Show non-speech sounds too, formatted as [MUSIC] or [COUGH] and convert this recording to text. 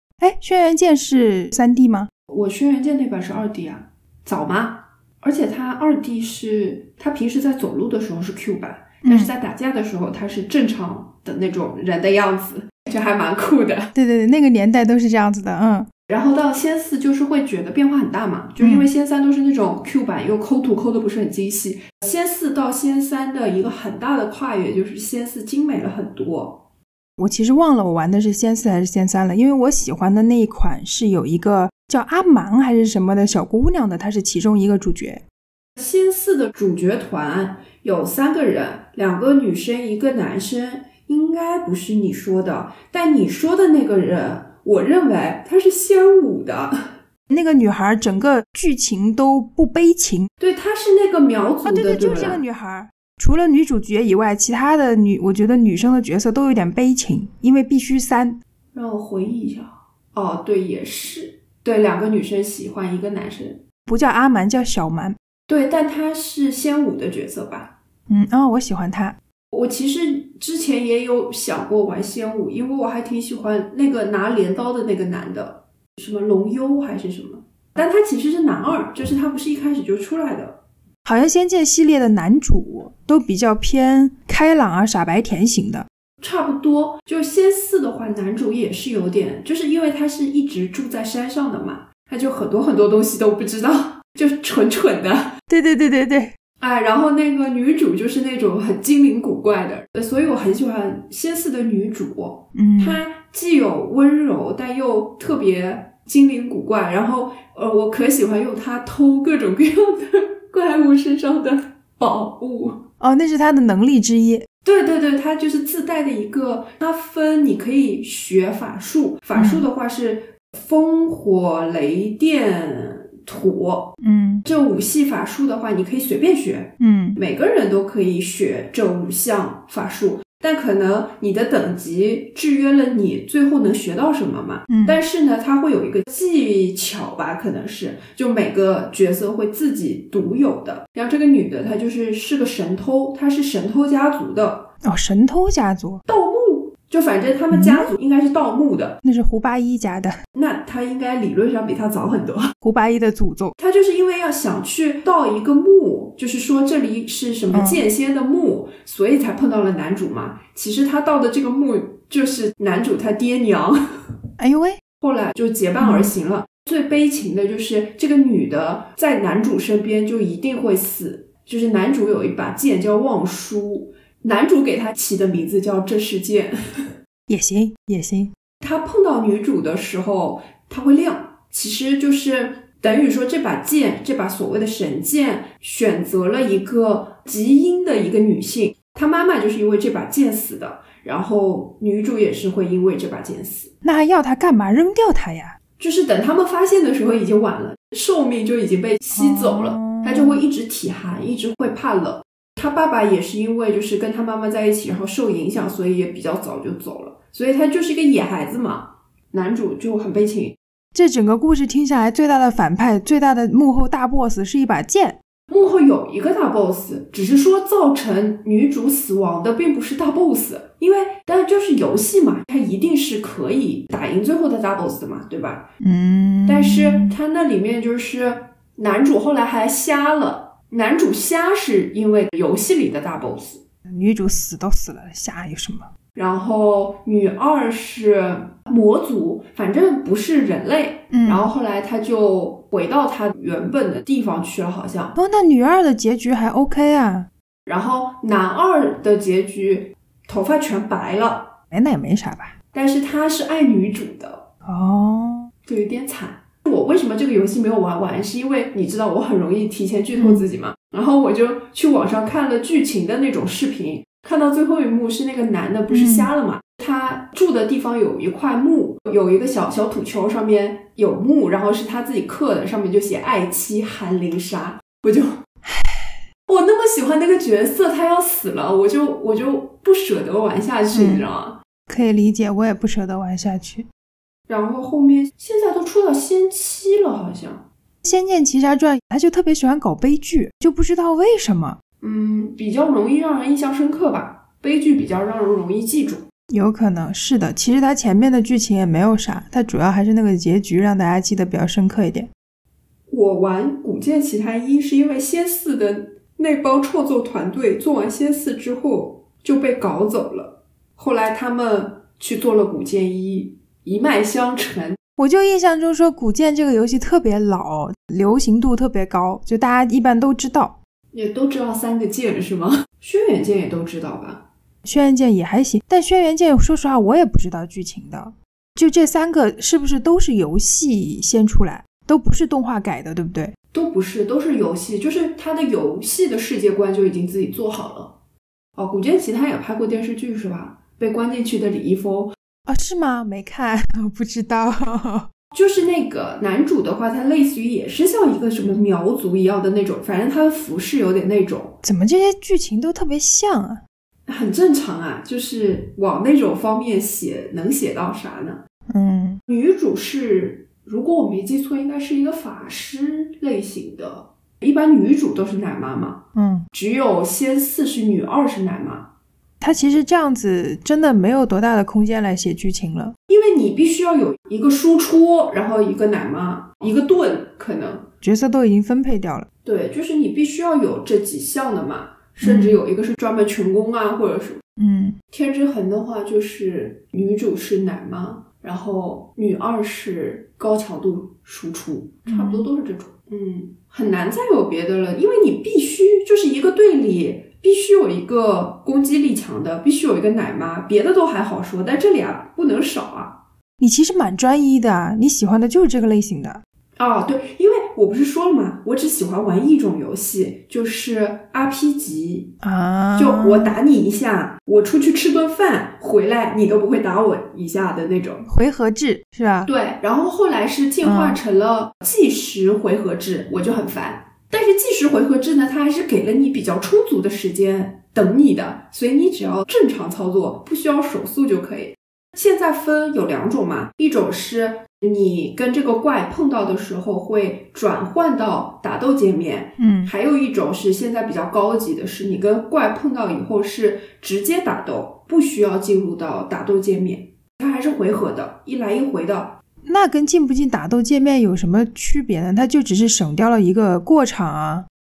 哎，《轩辕剑》是三 D 吗？我轩辕剑那版是二 D 啊，早吗？而且它二 D 是它平时在走路的时候是 Q 版，但是在打架的时候它是正常的那种人的样子，这还蛮酷的。对对对，那个年代都是这样子的，嗯。然后到仙四就是会觉得变化很大嘛，就是因为仙三都是那种 Q 版，又抠图抠的不是很精细。仙四到仙三的一个很大的跨越就是仙四精美了很多。我其实忘了我玩的是仙四还是仙三了，因为我喜欢的那一款是有一个叫阿芒还是什么的小姑娘的，她是其中一个主角。仙四的主角团有三个人，两个女生，一个男生，应该不是你说的，但你说的那个人，我认为他是仙五的， [LAUGHS] 那个女孩整个剧情都不悲情对，他是那个苗族啊，的，对对，对就不是这对个女孩。除了女主角以外，其他的女，我觉得女生的角色都有点悲情，因为必须三。让我回忆一下，哦，对，也是，对，两个女生喜欢一个男生。不叫阿蛮，叫小蛮。对，但他是仙武的角色吧？嗯啊、我喜欢她。我其实之前也有想过玩仙武，因为我还挺喜欢那个拿镰刀的那个男的，什么龙幽还是什么？但他其实是男二，就是他不是一开始就出来的。好像《仙剑》系列的男主都比较偏开朗啊、傻白甜型的。差不多，就是仙四的话，男主也是有点，就是因为他是一直住在山上的嘛，他就很多很多东西都不知道，就是蠢蠢的。对对对对对，哎，然后那个女主就是那种很精灵古怪的，呃所以我很喜欢仙四的女主，嗯，她既有温柔，但又特别精灵古怪。然后，呃，我可喜欢用她偷各种各样的 [LAUGHS] 怪物身上的宝物。哦，那是他的能力之一。对对对，它就是自带的一个，它分你可以学法术，法术的话是风火雷电土，嗯这五系法术的话你可以随便学，嗯每个人都可以学这五项法术。但可能你的等级制约了你最后能学到什么嘛？嗯但是呢，它会有一个技巧吧，可能是就每个角色会自己独有的。然后这个女的她就是是个神偷，她是神偷家族的，哦，神偷家族就反正他们家族应该是盗墓的，那是胡八一家的，那他应该理论上比他早很多。胡八一的祖宗。他就是因为要想去盗一个墓，就是说这里是什么嗯剑仙的墓，所以才碰到了男主嘛。其实他盗的这个墓就是男主他爹娘，哎呦喂，后来就结伴而行了。最悲情的就是这个女的在男主身边就一定会死，就是男主有一把剑叫望舒，男主给他起的名字叫这世剑。也行也行，他碰到女主的时候，他会亮，其实就是等于说这把剑，这把所谓的神剑，选择了一个极阴的一个女性，她妈妈就是因为这把剑死的，然后女主也是会因为这把剑死，那还要他干嘛？扔掉他呀？就是等他们发现的时候已经晚了，寿命就已经被吸走了，哦她就会一直体寒，一直会怕冷。她爸爸也是因为就是跟她妈妈在一起，然后受影响，所以也比较早就走了，所以她就是一个野孩子嘛。男主就很悲情，这整个故事听下来，最大的反派、最大的幕后大 boss 是一把剑。幕后有一个大 boss，只是说造成女主死亡的并不是大 boss，因为但是就是游戏嘛，它一定是可以打赢最后的大 boss 的嘛，对吧？嗯，但是它那里面就是男主后来还瞎了，男主瞎是因为游戏里的大 boss，女主死都死了，瞎有什么？然后女二是魔族，反正不是人类，嗯然后后来他就回到他原本的地方去了，好像。哦，那女二的结局还 OK 啊？然后男二的结局，头发全白了，哎，那也没啥吧？但是他是爱女主的，哦，就有点惨。我为什么这个游戏没有玩完？是因为你知道我很容易提前剧透自己嘛，然后我就去网上看了剧情的那种视频，看到最后一幕是那个男的不是瞎了嘛，他住的地方有一块墓，有一个小小土丘上面有墓，然后是他自己刻的，上面就写“爱妻韩灵莎”，我就 [SIGHS] 我那么喜欢那个角色，他要死了，我就我就不舍得玩下去，嗯你知道吗？可以理解，我也不舍得玩下去。然后后面现在都出到仙七了，好像， 《仙剑奇侠传》哎他就特别喜欢搞悲剧，就不知道为什么，嗯，比较容易让人印象深刻吧，悲剧比较让人容易记住。有可能是的。其实他前面的剧情也没有啥，他主要还是那个结局让大家记得比较深刻一点。我玩《古剑奇谭一》是因为仙四的那帮创作团队做完仙四之后就被搞走了，后来他们去做了古剑一，一脉相承。我就印象中说，《古剑》这个游戏特别老，流行度特别高，就大家一般都知道。也都知道三个剑是吗？轩辕剑也都知道吧？ 《轩辕剑》也还行，但《轩辕剑》说实话我也不知道剧情的。就这三个是不是都是游戏先出来，都不是动画改的，对不对？都不是，都是游戏，就是他的游戏的世界观就已经自己做好了。哦，古剑奇谭也拍过电视剧是吧？被关进去的李易峰，哦，是吗？没看， [LAUGHS] 不知道。 [LAUGHS] 就是那个男主的话，他类似于也是像一个什么苗族一样的那种，反正他的服饰有点那种，怎么这些剧情都特别像啊？很正常啊，就是往那种方面写，能写到啥呢？嗯，女主是，如果我没记错，应该是一个法师类型的，一般女主都是奶妈嘛，嗯，只有仙四是女二是奶妈，他其实这样子真的没有多大的空间来写剧情了。因为你必须要有一个输出，然后一个奶妈，一个盾，可能角色都已经分配掉了，对，就是你必须要有这几项的嘛，甚至有一个是专门群攻啊，或者是嗯，天之痕的话，就是女主是奶妈，然后女二是高强度输出，差不多都是这种。嗯，很难再有别的了，因为你必须就是一个队里必须有一个攻击力强的，必须有一个奶妈，别的都还好说，但这俩不能少啊。你其实蛮专一的啊，你喜欢的就是这个类型的。哦，对，因为我不是说了嘛，我只喜欢玩一种游戏，就是 RP 级，啊，就我打你一下，我出去吃顿饭，回来你都不会打我一下的那种。回合制是吧？对，然后后来是进化成了计时回合制，我就很烦。但是计时回合制呢，它还是给了你比较充足的时间等你的，所以你只要正常操作，不需要手速就可以。现在分有两种嘛，一种是你跟这个怪碰到的时候会转换到打斗界面，嗯还有一种是现在比较高级的，是你跟怪碰到以后是直接打斗，不需要进入到打斗界面，它还是回合的，一来一回的。那跟进不进打斗界面有什么区别呢？它就只是省掉了一个过场啊。